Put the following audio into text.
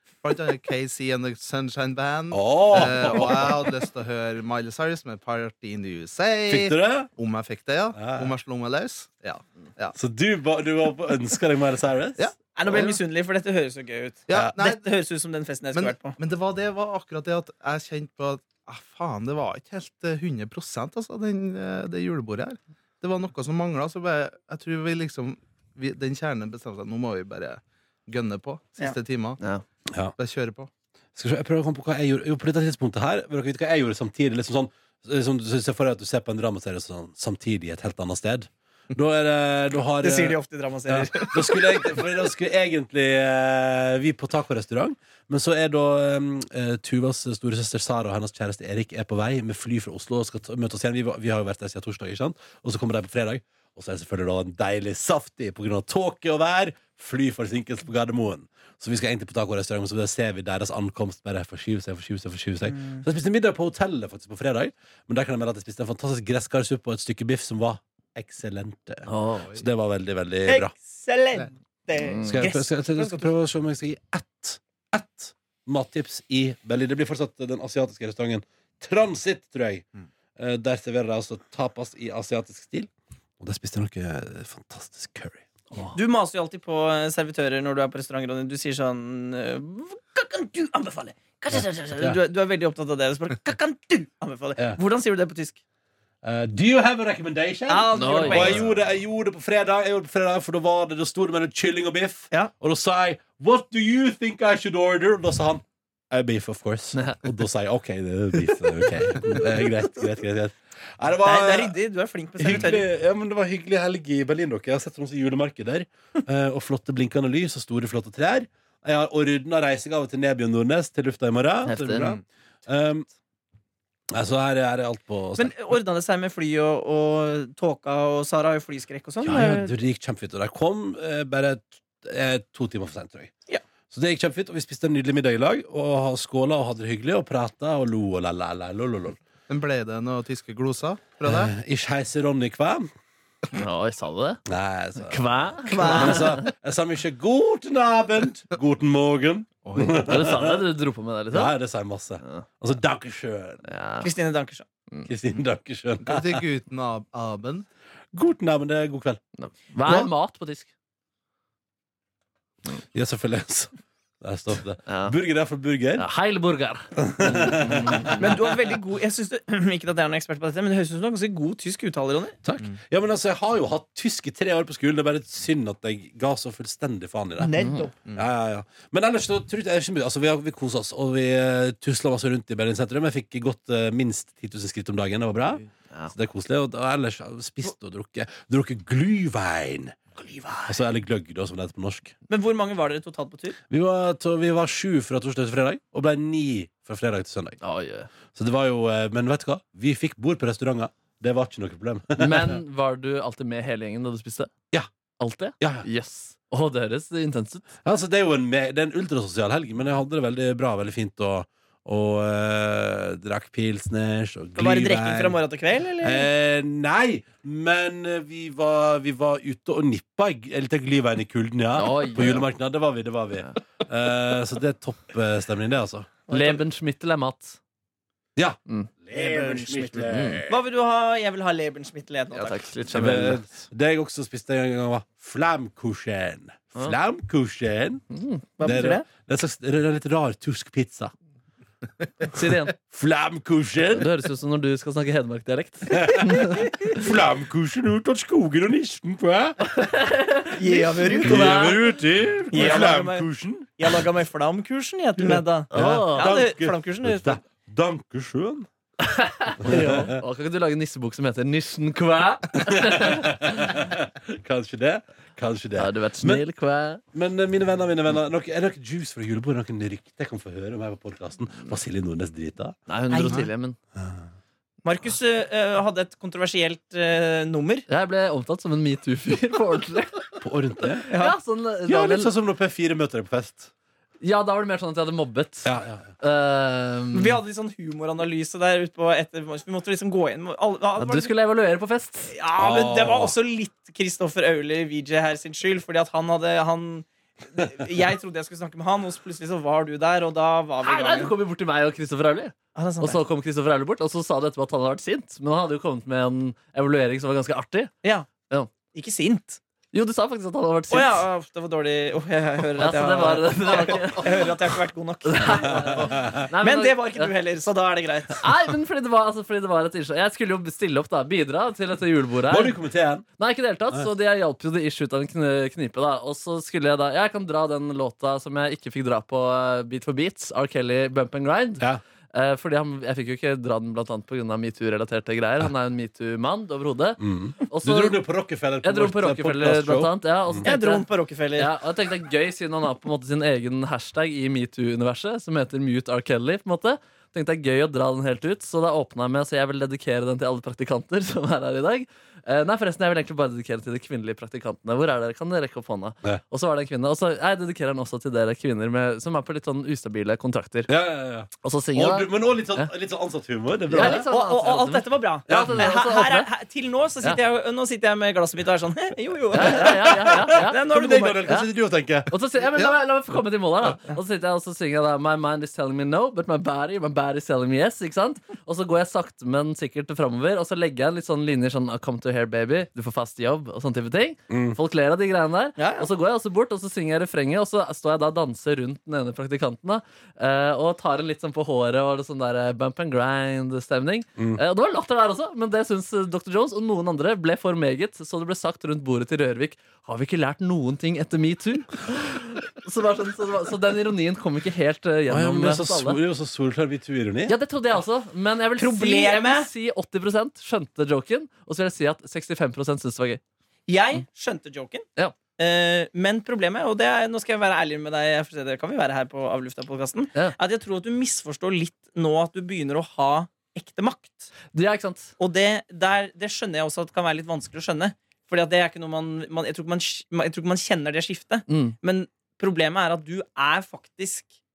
Blant annet KC and The Sunshine Band. Åh! Eh, og jeg hadde lyst til å høre Miley Cyrus med Party in the USA. Fikk du det? Om jeg fikk det, ja. Ja, ja. Om jeg slo meg løs. Ja. Så du, ba, du var på ønska deg Miley Cyrus? Ja. Nei, nå ble jeg misunnelig, for dette høres jo gøy ut. Ja, nei, dette høres ut som den festen jeg skulle men, vært på. men det var det var akkurat det at jeg kjente på at ah, faen, det var ikke helt eh, 100 altså, den, eh, det julebordet her. Det var noe som mangla. Så bare, jeg tror vi liksom vi, Den kjernen bestemte seg nå må vi bare gønne på. Siste timer. Ja. Ja. Bare kjøre på. Skal vi se, jeg prøver å komme på hva jeg gjorde Jo, på dette tidspunktet her Vil dere vite hva jeg gjorde samtidig? Liksom sånn liksom, du ser for deg at du ser på en dramaserie sånn, samtidig et helt annet sted. Da er det da har, Det sier de ja, ofte i dramaserier. Eh, da, skulle jeg, for da skulle egentlig eh, vi på tacorestaurant, men så er da eh, Tuvas storesøster Sara og hennes kjæreste Erik er på vei med fly fra Oslo og skal ta, møte oss igjen. Vi, var- vi har jo vært der siden torsdag, ikke sant? Og så kommer de på fredag. Og så er det selvfølgelig da en deilig saftig pga. tåke og vær. Flyforsinkelse på Gardermoen. Så vi skal egentlig på tacorestaurant, men så der ser vi deres ankomst bare forskyve seg. forskyve seg, forskyve seg Så jeg spiste middag på hotellet faktisk på fredag, men der kan jeg melde at jeg spiste en fantastisk gresskarsuppe og et stykke biff som var eksellente. Så det var veldig, veldig bra. Excellent! Skal jeg, Gress. skal, jeg, skal, jeg skal prøve å se om jeg skal gi ett Ett mattips i Berlin. Det blir fortsatt den asiatiske restauranten Transit, tror jeg. Eh, Der serverer de altså tapas i asiatisk stil. Og der spiste jeg noe eh, fantastisk curry. Du maser jo alltid på eh, servitører når du er på restaurant. Ronny. Du sier sånn eh, Hva kan du anbefale? Hva- Du er, du er veldig opptatt av det. Du spør, Hva kan du anbefale? Ja. Hvordan sier du det på tysk? Eh, do you have a recommendation? Ja, du Nå, gjør det på Og jeg engelsk. gjorde, det- jeg gjorde det på fredag, jeg gjorde det på fredag for da var det, da sto det mellom kylling og biff. Ja. Og da sa jeg 'What do you think I should order?' Og da sa han «Eh, 'Beef, of course'. Og da sa jeg 'OK, det er beef'. ok. Eh, greit, greit, greit, greit. Nei, det Det var, er, det er ryddig. Du er flink med servitører. Hyggelig, ja, men det var hyggelig helg i Berlin. Dere. Jeg har sett masse julemarkeder eh, og flotte blinkende lys og store, flotte trær. Jeg har ordna reisegave til Nebjørn Nordnes til lufta i morgen. så det blir Heftig. bra. Um, nei, så her er det alt på Mm. Men ordna det seg med fly og, og tåka, og Sara har jo flyskrekk og sånn? Ja, ja, det gikk kjempefint. Og de kom eh, bare t- eh, to timer for sent, tror jeg. Ja. Så det gikk kjempefint, og vi spiste en nydelig middag i lag. Og skåla og hadde det hyggelig og prata og lo og la-la-la. Men ble det noen tyske gloser fra deg? Ikke heise Ronny Kvæm. Oi, sa du det? Nei, så. Kvæ? Men jeg sa, jeg sa mye 'Guten Abend', 'Guten Morgen'. Ja, du sa det? Du dro på med det litt? da? Ja, det sa jeg masse. Ja. Mm. Altså Dankeschön. Ja. Kristine Dankersson. Kristin Dankeschön. Hva betyr gutten Ab Aben? Guten Abend, det er god kveld. Hva er mat på tysk? Ja, selvfølgelig. Der står det. Ja. Burger er fra burger. Ja, Heilburger. Men du har veldig god jeg synes du, Ikke at jeg er noen ekspert på dette, men det høres ut som du har ganske god tysk uttale, Ronny. Takk. Mm. Ja, men altså, jeg har jo hatt tysk i tre år på skolen. Det er bare synd at jeg ga så fullstendig faen i det. Mm. Ja, ja, ja. Men ellers så tror jeg det er ikke mye. Altså, vi, har- vi kosa oss, og vi uh, tusla masse rundt i Berlin sentrum. Jeg fikk gått eh, minst 10 000 skritt om dagen. Det var bra. Ja. Så det er koselig. Og, og ellers har vi spist og drukket. Drukket glühwein. Altså, eller gløgg, da, som det heter på norsk. Men hvor mange var dere totalt på tur? Vi var, to, vi var sju fra torsdag til fredag, og ble ni fra fredag til søndag. Oi, oi. Så det var jo, eh, Men vet du hva? Vi fikk bord på restauranter. Det var ikke noe problem. Men var du alltid med hele gjengen da du spiste? Ja. Alltid? ja, ja. Yes. Å, det høres intenst ut. Altså, det er jo en, me- det er en ultrasosial helg, men jeg hadde det veldig bra, veldig fint. Og, og eh, drakk pilsners og Var det drikking fra glühwein. morgen til kveld, eller? Eh, nei, men eh, vi var, vi var ute og nippa i- eh, litt av glühwein i kulden, ja. Oi, på ja. julemarkedet. Det var vi, det var vi. Eh, så det er topp eh, stemning, det, altså. Lebenschmittel er mat. Ja. Mm. Hva vil du ha? Jeg vil ha Lebenschmittel. jeg nå, Ja takk. takk. Litt Det, generelt. det jeg også spiste en gang, var flamkuchen. Ja. Flamkuchen. Mm. Hva Det er betyr det? Det er en slags det er en litt rar tysk pizza. Si det igjen. Flamkuchen! Det høres ut som når du skal snakke hedmarkdialekt. Flamkuchen ut av skogen og nissen på her. Jeg uti Ja, laga meg flamkursen, jeg til middag. Ja, Ja, det, danke. flamkursen det- Dankesjøen. Ja. Å, Kan ikke du lage en nissebok som heter Nissen kvæ? Kanskje det. Kanskje det. Ja, du vet, snill kvæ. Men eh, mine venner, mine venner nok, er det noe juice fra julebordet? Noen rykter jeg kan få høre om her på podkasten? Var Silje Nordnes drita? Nei, hun dro tidlig, men Markus eh, hadde et kontroversielt eh, nummer. jeg ble omtalt som en metoo-fyr på ordentlig. På ordentlig? Ja, sånn, da, Ja, var litt det- sånn som når P4 møter deg på fest. ja, da var det mer sånn at jeg hadde mobbet. Ja, ja, ja. Ehm, Vi hadde litt sånn humoranalyse der ute på etter Vi måtte liksom gå inn alle, ja, alle, du skulle evaluere på fest. Ja, men det Ah. var også litt Kristoffer Auli VJ her sin skyld, fordi at han hadde han, Jeg trodde jeg skulle snakke med han, og så plutselig så var du der, og da var vi Nei, i nei, Du gang. kom jo bort til meg og Kristoffer Auli, Ja, det er sant, og så kom Kristoffer Auli bort, og så sa du etterpå at han hadde vært sint. Men han hadde jo kommet med en evaluering som var ganske artig. det. ja. Ja. Ikke sint. Jo, du sa faktisk at han hadde Å vært sint. ja, å, det var dårlig Å, jeg, jeg, hører Ja, at så jeg, det var, har- det var ikke, jeg hører at jeg har ikke vært god nok. nei, Men det var ikke du heller, så da er det greit. Nei, men fordi det var, altså, fordi det var et innslag. Jeg skulle jo stille opp, da. Bidra til dette julebordet. Var du her i komiteen? Nei, ikke i det hele tatt, Nei. så de hjalp jo det ikke ut av en kn- knipe. da Og så skulle jeg da Jeg kan dra den låta som jeg ikke fikk dra på eh, Beat for beat. R. Kelly, Bump and Grind. Ja. Eh, fordi han, Jeg fikk jo ikke dra den blant annet pga. metoo-relaterte greier. Han er jo en metoo-mann overhodet. Og Mm. Du så- dro den jo på Mm. Rockefeller. Jeg dro vårt, på eh, Rockefeller, podcastshow. blant annet. Ja, og så Jeg tenkte dro jeg den på Rockefeller. ja, og jeg tenkte det er gøy, siden han har på en måte sin egen hashtag i metoo-universet, som heter Mute R. Kelly. på en måte Tenkte det er gøy å dra den helt ut, så da åpna jeg med å si jeg vil dedikere den til alle praktikanter som er her i dag. Eh, nei, forresten, jeg vil egentlig bare dedikere til de kvinnelige praktikantene. Hvor er dere? Kan dere rekke opp hånda? Ja. Og så var det en kvinne. Og så jeg dedikerer den også til dere kvinner med, som er på litt sånn ustabile kontrakter. Ja, ja, ja. Og så synger Og jeg du, men også litt sånn, litt sånn ansatt humor. Det er bra. Ja, litt sånn Og, og, og alt ansikt- dette var bra. Ja, alt dette var her, også her, er- åpne. her, til nå, så sitter jeg, nå sitter jeg med glasset mitt og er sånn Jo, jo. ja, ja, ja, ja, ja. Nei, Hva nå med er du deg, god, Mark. Daniel? Hva sitter du og tenker? Og så sier, ja, men, la, meg, la meg få komme til målet her, da. Og så sitter jeg og så synger jeg da My mind is telling me no, but my body, my body is telling me yes. Ikke sant? Og så går jeg sakte, men sikkert framover, og så legger jeg en litt sånn linjer sånn Come to here, baby. Du får fast jobb, og sånne type ting. Folk ler av de greiene der. Mm. Ja, ja. Og så går jeg også bort, og så synger jeg refrenget, og så står jeg da og danser rundt den ene praktikanten, da. eh, Og tar en litt sånn på håret og det sånn der eh, bump and grind-stemning. Mm. Eh, Og det var latter der også, men det syns eh, Dr. Jones og noen andre ble for meget, så det ble sagt rundt bordet til Rørvik Har vi ikke lært noen ting etter metoo? Så, det var sånn, så, det var, så den ironien kom ikke helt eh, Å, ja, gjennom men det er eh, så til sol- alle. det er jo så solklar metoo-ironi. Ja, det trodde jeg også, men jeg vil, si, jeg vil Problemet- si 80 skjønte joken. Og så vil jeg si at 65 syntes det var gøy. Jeg skjønte joken. Mm. Ja. Eh, men problemet, og det er, nå skal jeg være ærlig med deg, for det kan vi være her på Avlufta-podkasten, Ja. at jeg tror at du misforstår litt nå at du begynner å ha ekte makt. Det er ikke sant? Og det, der, det skjønner jeg også at kan være litt vanskelig å skjønne. Fordi at det er ikke noe man, man, jeg, tror ikke man sk- man, jeg tror ikke man kjenner det skiftet. Mm. Men problemet er at du er faktisk